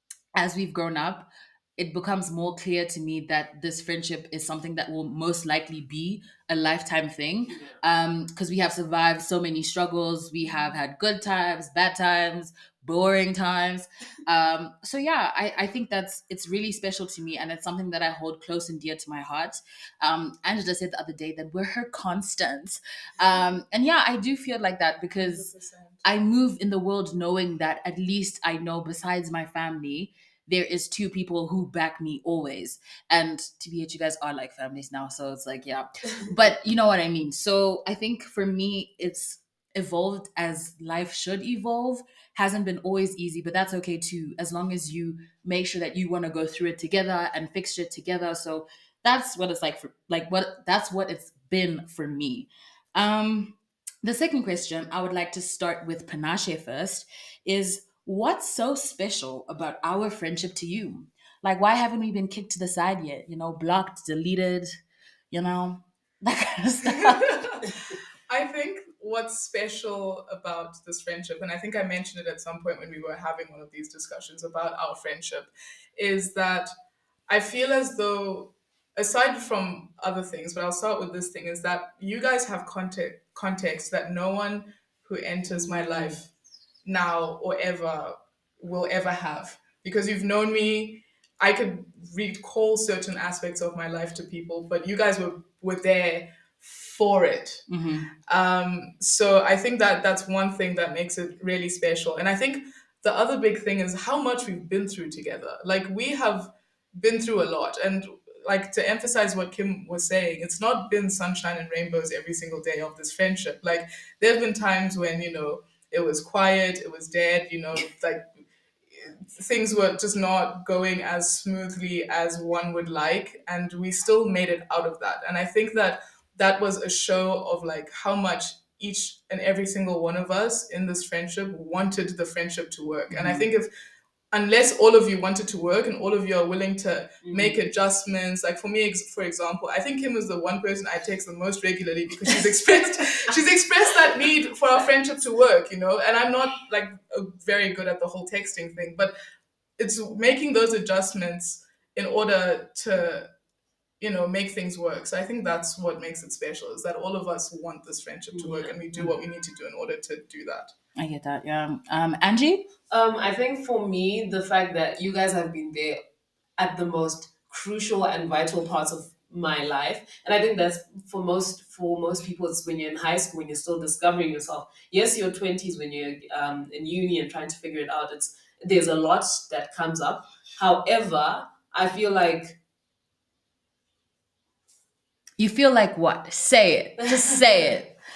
as we've grown up it becomes more clear to me that this friendship is something that will most likely be a lifetime thing. Because um, we have survived so many struggles. We have had good times bad times boring times. Um, so yeah, I, I think that's it's really special to me, and it's something that I hold close and dear to my heart. Um, Angela said the other day that we're her constants, um, and yeah, I do feel like that because 100%. I move in the world knowing that at least I know besides my family. There is two people who back me always, and to be it, you guys are like families now, so it's like yeah, but you know what I mean. So I think for me, it's evolved as life should evolve hasn't been always easy, but that's okay too, as long as you make sure that you want to go through it together and fix it together. So that's what it's like for like what that's what it's been for me. Um the second question I would like to start with Panashe first is what's so special about our friendship to you? Like why haven't we been kicked to the side yet? You know, blocked, deleted, you know? that kind of stuff. I think what's special about this friendship, and I think I mentioned it at some point when we were having one of these discussions about our friendship, is that I feel as though, aside from other things, but I'll start with this thing, is that you guys have context, context that no one who enters my life now or ever will ever have. Because you've known me, I could recall certain aspects of my life to people, but you guys were, were there for it. hmm Um, so I think that that's one thing that makes it really special. And I think the other big thing is how much we've been through together. Like we have been through a lot. And like to emphasize what Kim was saying, it's not been sunshine and rainbows every single day of this friendship. Like there have been times when, you know, it was quiet, it was dead, you know, like things were just not going as smoothly as one would like and we still made it out of that and i think that that was a show of like how much each and every single one of us in this friendship wanted the friendship to work and i Mhm. think if unless all of you wanted to work and all of you are willing to Mhm. make adjustments like for me for example i think kim is the one person i text the most regularly because she's expressed she's expressed that need for our friendship to work you know and i'm not like very good at the whole texting thing but it's making those adjustments in order to you know make things work so i think that's what makes it special is that all of us want this friendship to work and we do what we need to do in order to do that I get that. Yeah. Um, Angie. Um, I think for me, the fact that you guys have been there at the most crucial and vital parts of my life, and I think that's for most for most people, it's when you're in high school when you're still discovering yourself. Yes, your twenties when you're um, in uni and trying to figure it out. It's there's a lot that comes up. However, I feel like You feel like what? Say it. Just say it.